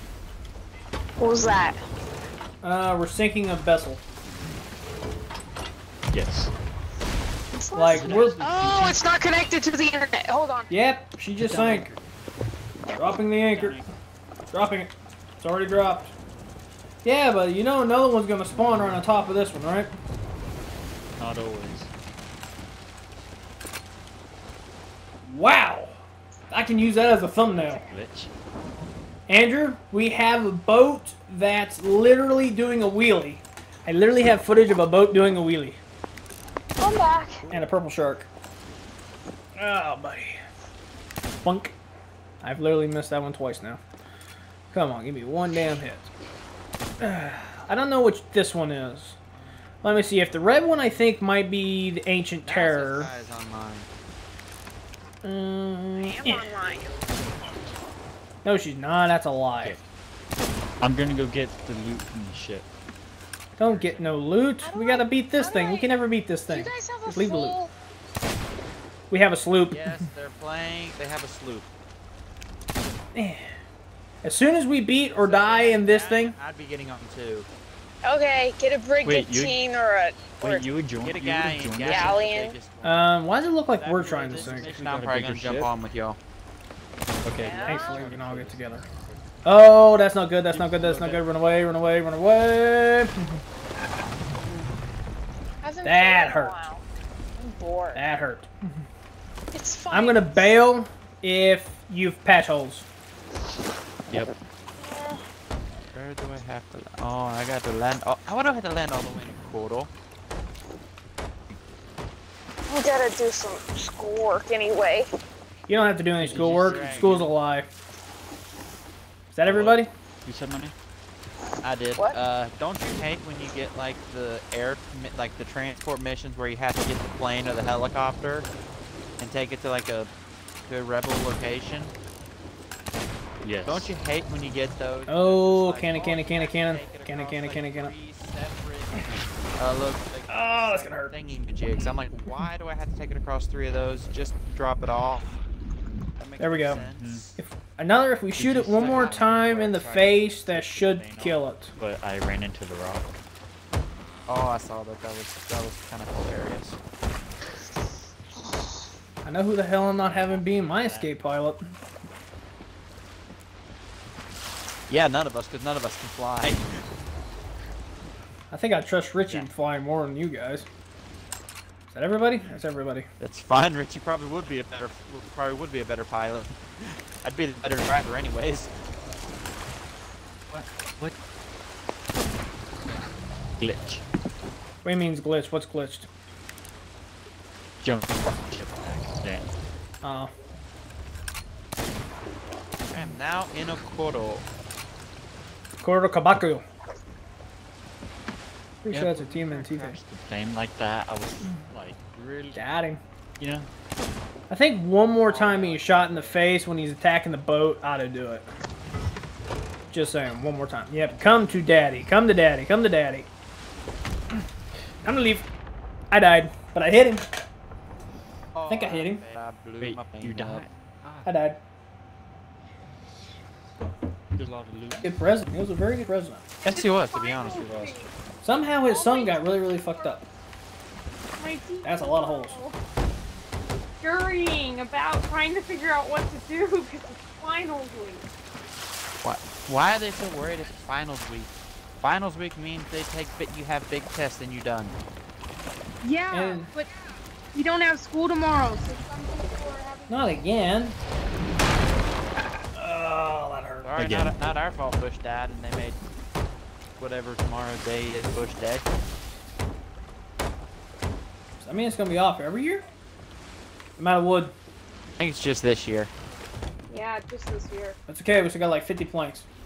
What was that? Uh, we're sinking a vessel. Yes. Like, we're... Oh, it's not connected to the internet. Hold on. Yep, she just sank. Dropping the anchor. Dropping it. It's already dropped. Yeah, but you know another one's gonna spawn right on top of this one, right? Not always. Wow! I can use that as a thumbnail. Glitch. Andrew, we have a boat that's literally doing a wheelie. I literally have footage of a boat doing a wheelie. I'm back. And a purple shark. Oh, buddy. Bunk. I've literally missed that one twice now. Come on, give me one damn hit. I don't know which this one is. Let me see. If the red one, I think, might be the Ancient Terror. Now guys online. Um, I am online. No, she's not. That's a lie. I'm gonna go get the loot from the ship. Don't get no loot. We gotta beat this how do thing. We can never beat this thing. you guys have a Just leave the loot. We have a sloop. Yes, they're playing. They have a sloop. As soon as we beat or die in this I'd- thing, I'd be getting on too. Okay, get a Wait, you- brigantine or a... Or Wait, you would join? Get a you would join get. Galleon. um, why does it look like That we're trying to this sink? mission, We I'm probably gonna jump ship? on with y'all. Okay. Yeah. Thankfully, we can all get together. Oh, that's not good. That's not good. That's not good. Run away. Run away. Run away. That been hurt. I'm bored. That hurt. It's fine. I'm gonna bail if you've patch holes. Yep. Where do I have to? Oh, I got to land. Oh, I would have had to land all the way in Kodo. We gotta do some schoolwork anyway. You don't have to do any schoolwork. School's a lie. Is that everybody? You said money? I did. What? Uh, don't you hate when you get like the air, like the transport missions where you have to get the plane or the helicopter and take it to like a to a rebel location? Yes. Don't you hate when you get those? Oh, it's just cannon, oh, cannon, you cannon, cannon. Cannon, cannon, cannon, cannon. Uh, look. Like, Oh, that's gonna hurt. Thingy-majigs. I'm like, why do I have to take it across three of those? Just drop it off. That makes There we no go. sense. If another, if we shoot it one more time in the face, that should kill it. But I ran into the rock. Oh, I saw that. That was that was kind of hilarious. I know who the hell I'm not having being my escape pilot. Yeah, none of us, because none of us can fly. I think I trust Richie to fly more than you guys. Is that everybody? That's everybody. That's fine, Richie. Probably would be a better, probably would be a better pilot. I'd be the better driver, anyways. What? What? Glitch. What do you means glitch? What's glitched? Jump off the ship by accident. Oh. I am now in a Koro. Koro Kabaku. Pretty Yep. sure that's a team in TV. Crashed the like that. I was like, really? Got him. You know? I think one more time being shot in the face when he's attacking the boat ought to do it. Just saying, one more time. Yep, come to daddy. Come to daddy. Come to daddy. I'm gonna leave. I died, but I hit him. I think I hit him. Wait, you plane up. died? I died. There's a lot of loot. Good president. He was a very good president. Yes, he was, to be honest with us. Somehow his son got really, really fucked up. That's a lot of holes. Scurrying about trying to figure out what to do because it's finals week. Why, why are they so worried if it's finals week? Finals week means they take bit. You have big tests and you're done. Yeah, And- but you don't have school tomorrow, so some people are having Not again. Oh, that hurt. Sorry, Again. not, not our fault Bush died and they made whatever tomorrow's day is Bush Day. I mean, it's gonna be off every year. I'm out of wood. I think it's just this year. Yeah, just this year. That's okay. We still got like 50 planks.